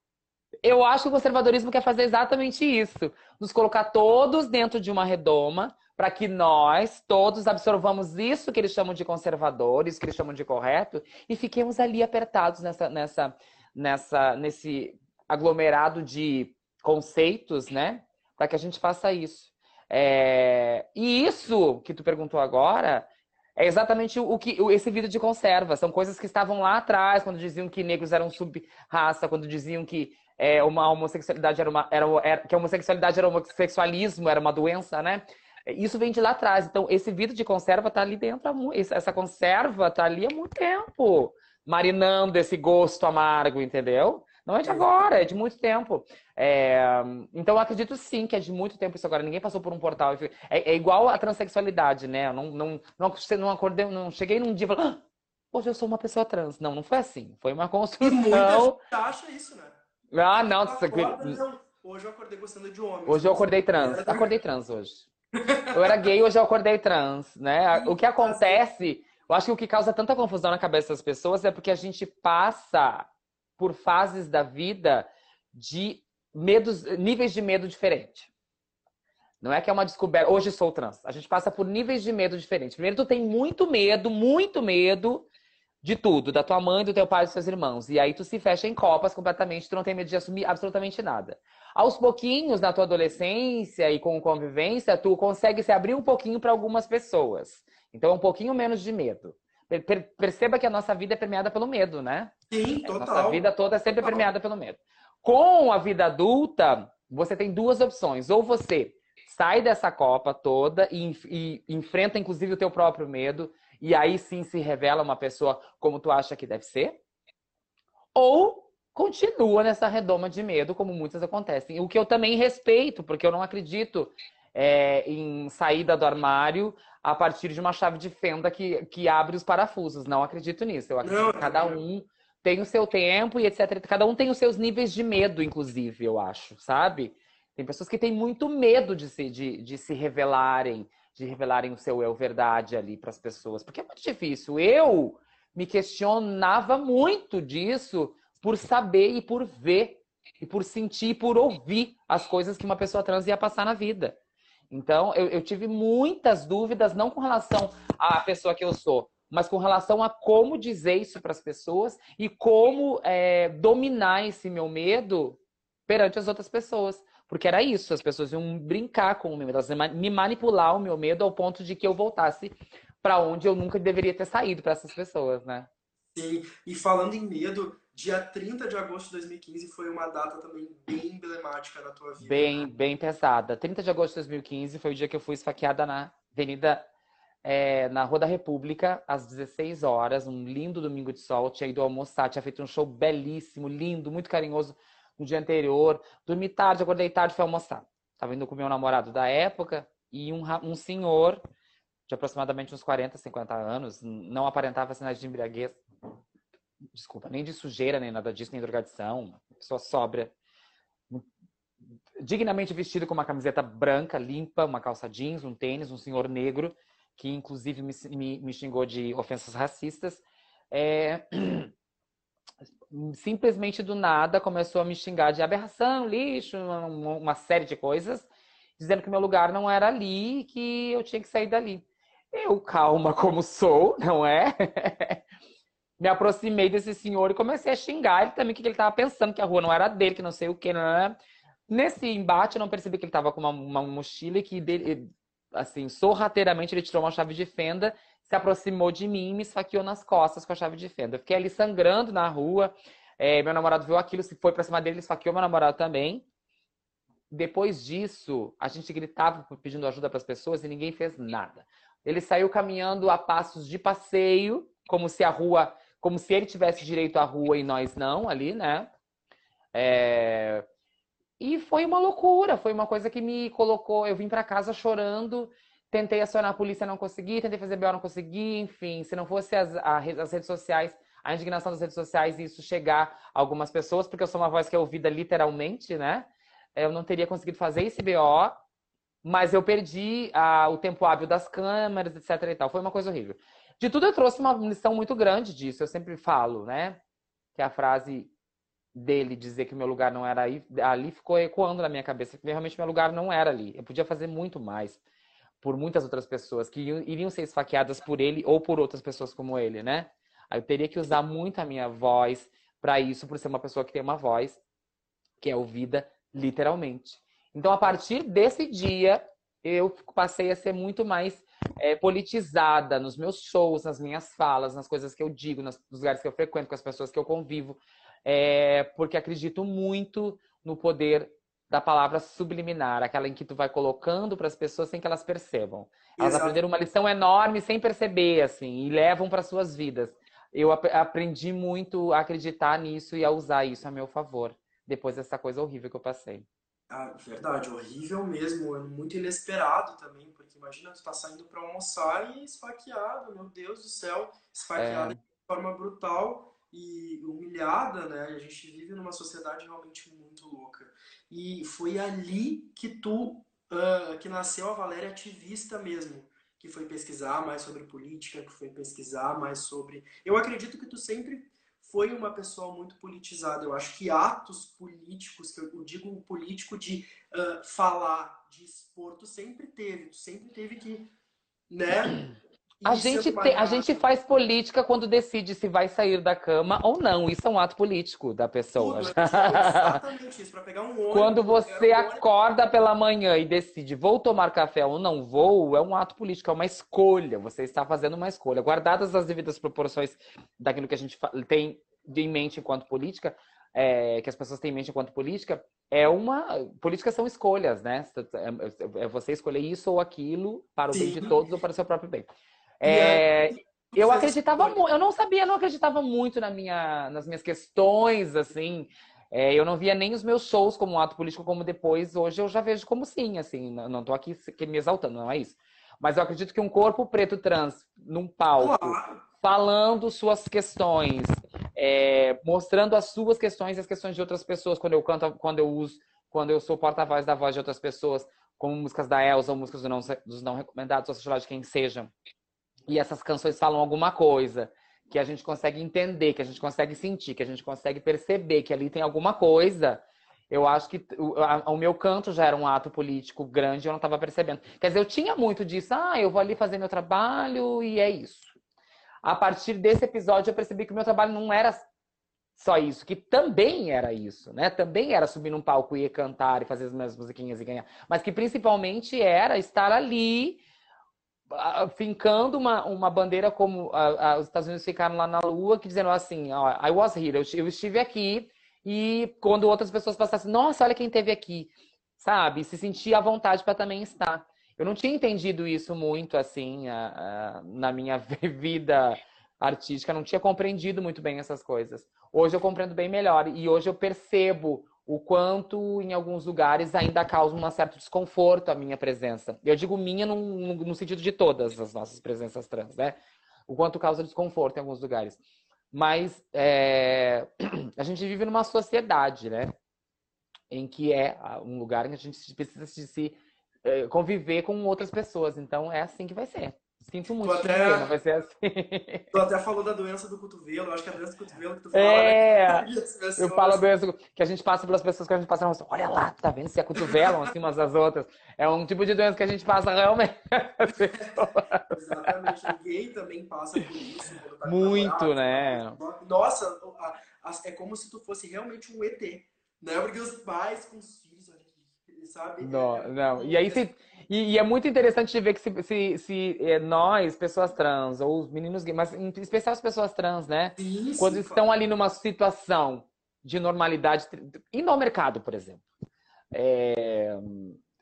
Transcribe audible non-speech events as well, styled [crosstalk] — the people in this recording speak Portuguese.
Eu acho que o conservadorismo quer fazer exatamente isso, nos colocar todos dentro de uma redoma para que nós todos absorvamos isso que eles chamam de conservador, isso que eles chamam de correto e fiquemos ali apertados nessa nessa nessa nesse aglomerado de conceitos, né? Para que a gente faça isso. É... E isso que tu perguntou agora é exatamente o que esse vídeo de conserva. São coisas que estavam lá atrás, quando diziam que negros eram sub-raça, quando diziam que é, uma homossexualidade era uma. Era, era, que a homossexualidade era homossexualismo, era uma doença, né? Isso vem de lá atrás. Então, esse vidro de conserva tá ali dentro. Essa conserva tá ali há muito tempo, marinando esse gosto amargo, entendeu? Não é de agora, é de muito tempo. É... Então, eu acredito sim que é de muito tempo isso agora. Ninguém passou por um portal. É, é igual a transexualidade, né? Eu não, não, não, não, acordei, não cheguei num dia e falei, ah, hoje eu sou uma pessoa trans. Não, não foi assim. Foi uma construção. E muita gente acha isso, né? Ah, não. Acorda, não. Hoje eu acordei gostando de homens. Hoje eu acordei trans. Acordei trans hoje. Eu era gay, hoje eu acordei trans, né? [laughs] O que acontece, eu acho que o que causa tanta confusão na cabeça das pessoas é porque a gente passa por fases da vida de medos, níveis de medo diferente. Não é que é uma descoberta. Hoje sou trans. A gente passa por níveis de medo diferentes. Primeiro, tu tem muito medo, muito medo de tudo, da tua mãe, do teu pai dos seus irmãos. E aí tu se fecha em copas completamente, tu não tem medo de assumir absolutamente nada. Aos pouquinhos, na tua adolescência e com convivência, tu consegue se abrir um pouquinho para algumas pessoas. Então, é um pouquinho menos de medo. Perceba que a nossa vida é permeada pelo medo, né? Sim, total. A nossa vida toda é sempre total. permeada pelo medo. Com a vida adulta, você tem duas opções. Ou você sai dessa copa toda e, e, enfrenta, inclusive, o teu próprio medo, e aí sim se revela uma pessoa como tu acha que deve ser. Ou continua nessa redoma de medo, como muitas acontecem. O que eu também respeito, porque eu não acredito é, em saída do armário a partir de uma chave de fenda que, que abre os parafusos. Não acredito nisso. Eu acredito que cada um tem o seu tempo e etc. Cada um tem os seus níveis de medo, inclusive, eu acho, sabe? Tem pessoas que têm muito medo de se, de, de se revelarem, de revelarem o seu eu verdade ali para as pessoas. Porque é muito difícil. Eu me questionava muito disso por saber e por ver, e por sentir e por ouvir as coisas que uma pessoa trans ia passar na vida. Então, eu, eu tive muitas dúvidas, não com relação à pessoa que eu sou, mas com relação a como dizer isso para as pessoas e como é, dominar esse meu medo perante as outras pessoas. Porque era isso, as pessoas iam brincar com o meu medo, me manipular o meu medo ao ponto de que eu voltasse para onde eu nunca deveria ter saído para essas pessoas, né? Sim, e falando em medo, dia 30 de agosto de 2015 foi uma data também bem emblemática na tua vida. Bem, né? bem pesada. 30 de agosto de 2015 foi o dia que eu fui esfaqueada na Avenida, é, na Rua da República, às 16 horas, um lindo domingo de sol. Tinha ido almoçar, tinha feito um show belíssimo, lindo, muito carinhoso no dia anterior. Dormi tarde, acordei tarde, fui almoçar. Tava indo com meu namorado da época e um, um senhor de aproximadamente uns 40, 50 anos, não aparentava sinais de embriaguez desculpa, nem de sujeira, nem nada disso, nem drogadição, pessoa sóbria, dignamente vestido com uma camiseta branca, limpa, uma calça jeans, um tênis, um senhor negro, que inclusive me, me, me xingou de ofensas racistas. É... [clears throat] Simplesmente do nada começou a me xingar de aberração, lixo, uma, uma série de coisas, dizendo que meu lugar não era ali e que eu tinha que sair dali. Eu, calma como sou, não é? [laughs] me aproximei desse senhor e comecei a xingar ele também, que ele estava pensando, que a rua não era dele, que não sei o que. Não é? Nesse embate, eu não percebi que ele estava com uma, uma, mochila e que, dele, assim, sorrateiramente ele tirou uma chave de fenda, se aproximou de mim e me esfaqueou nas costas com a chave de fenda. Eu fiquei ali sangrando na rua. É, meu namorado viu aquilo, se foi pra cima dele, ele esfaqueou meu namorado também. Depois disso, a gente gritava pedindo ajuda para as pessoas e ninguém fez nada. Ele saiu caminhando a passos de passeio, como se a rua como se ele tivesse direito à rua e nós não ali, né? É... E foi uma loucura, foi uma coisa que me colocou. Eu vim para casa chorando, tentei acionar a polícia, não consegui, tentei fazer BO, não consegui, enfim. Se não fosse as, as redes sociais, a indignação das redes sociais e isso chegar a algumas pessoas, porque eu sou uma voz que é ouvida literalmente, né? Eu não teria conseguido fazer esse BO, mas eu perdi a, o tempo hábil das câmeras, etc e tal. Foi uma coisa horrível. De tudo eu trouxe uma lição muito grande disso. Eu sempre falo, né? Que a frase dele dizer que meu lugar não era aí, ali ficou ecoando na minha cabeça, que realmente meu lugar não era ali. Eu podia fazer muito mais por muitas outras pessoas que iriam ser esfaqueadas por ele ou por outras pessoas como ele, né? Aí eu teria que usar muito a minha voz para isso, por ser uma pessoa que tem uma voz que é ouvida literalmente. Então, a partir desse dia, eu passei a ser muito mais é, politizada nos meus shows, nas minhas falas, nas coisas que eu digo, nos lugares que eu frequento, com as pessoas que eu convivo, é, porque acredito muito no poder da palavra subliminar, aquela em que tu vai colocando para as pessoas sem que elas percebam. Elas Exato. aprenderam uma lição enorme sem perceber, assim, e levam para suas vidas. Eu ap aprendi muito a acreditar nisso e a usar isso a meu favor, depois dessa coisa horrível que eu passei. Ah, verdade, horrível mesmo, é muito inesperado também, porque imagina tu tá saindo para almoçar e esfaqueado, meu Deus do céu, esfaqueado é... de forma brutal e humilhada, né? A gente vive numa sociedade realmente muito louca. E foi ali que tu, uh, que nasceu a Valéria ativista mesmo, que foi pesquisar mais sobre política, que foi pesquisar mais sobre. Eu acredito que tu sempre foi uma pessoa muito politizada. Eu acho que atos políticos, que eu digo político de uh, falar, de expor, tu sempre teve, tu sempre teve que, né? A gente, te, a gente faz política quando decide se vai sair da cama ou não. Isso é um ato político da pessoa. Tudo, [laughs] exatamente isso, para pegar um ônibus. Quando você um acorda pela manhã e decide vou tomar café ou não vou, é um ato político, é uma escolha. Você está fazendo uma escolha. Guardadas as devidas proporções daquilo que a gente tem em mente enquanto política, é, que as pessoas têm em mente enquanto política, é uma. Política são escolhas, né? É, é você escolher isso ou aquilo para o Sim. bem de todos ou para o seu próprio bem. É, eu acreditava muito, eu não sabia, não acreditava muito na minha, nas minhas questões, assim. É, eu não via nem os meus shows como um ato político, como depois, hoje eu já vejo como sim, assim. Não estou aqui me exaltando, não é isso. Mas eu acredito que um corpo preto trans num palco, falando suas questões, é, mostrando as suas questões e as questões de outras pessoas, quando eu canto, quando eu uso, quando eu sou porta-voz da voz de outras pessoas, como músicas da Elsa ou músicas dos não, dos não recomendados, ou seja lá de quem seja e essas canções falam alguma coisa que a gente consegue entender, que a gente consegue sentir, que a gente consegue perceber que ali tem alguma coisa, eu acho que o, meu canto já era um ato político grande, eu não estava percebendo. Quer dizer, eu tinha muito disso, ah, eu vou ali fazer meu trabalho e é isso. A partir desse episódio, eu percebi que o meu trabalho não era só isso, que também era isso, né? Também era subir num palco e cantar e fazer as minhas musiquinhas e ganhar. Mas que principalmente era estar ali fincando uma, uma bandeira como a, a, os Estados Unidos ficaram lá na Lua, que dizendo assim, I was here, eu, eu, estive aqui, e quando outras pessoas passassem, nossa, olha quem esteve aqui, sabe? Se sentia à vontade para também estar. Eu não tinha entendido isso muito, assim, a, na minha [laughs] vida artística, não tinha compreendido muito bem essas coisas. Hoje eu compreendo bem melhor, e hoje eu percebo o quanto em alguns lugares ainda causa um certo desconforto a minha presença. Eu digo minha no, sentido de todas as nossas presenças trans, né? O quanto causa desconforto em alguns lugares. Mas é... [clears throat] a gente vive numa sociedade, né? Em que é um lugar em que a gente precisa se é, conviver com outras pessoas. Então é assim que vai ser. Sinto muito, até, vai ser assim. [laughs] Tu até falou da doença do cotovelo, eu acho que é a doença do cotovelo que tu fala. É, [laughs] né? eu falo a doença que a gente passa pelas pessoas que a gente passa rua. Olha lá, tá vendo se é cotovelam assim umas das outras. É um tipo de doença que a gente passa realmente. [laughs] Exatamente, o gay também passa por isso. Tá muito, né? Nossa, é como se tu fosse realmente um ET, né? Porque os pais com os filhos, sabe? Não, é, não. E aí se e, e, é muito interessante de ver que se, se, se é, nós, pessoas trans, ou os meninos gays, mas em especial as pessoas trans, né? Isso, Quando estão ali numa situação de normalidade, e no mercado, por exemplo, é,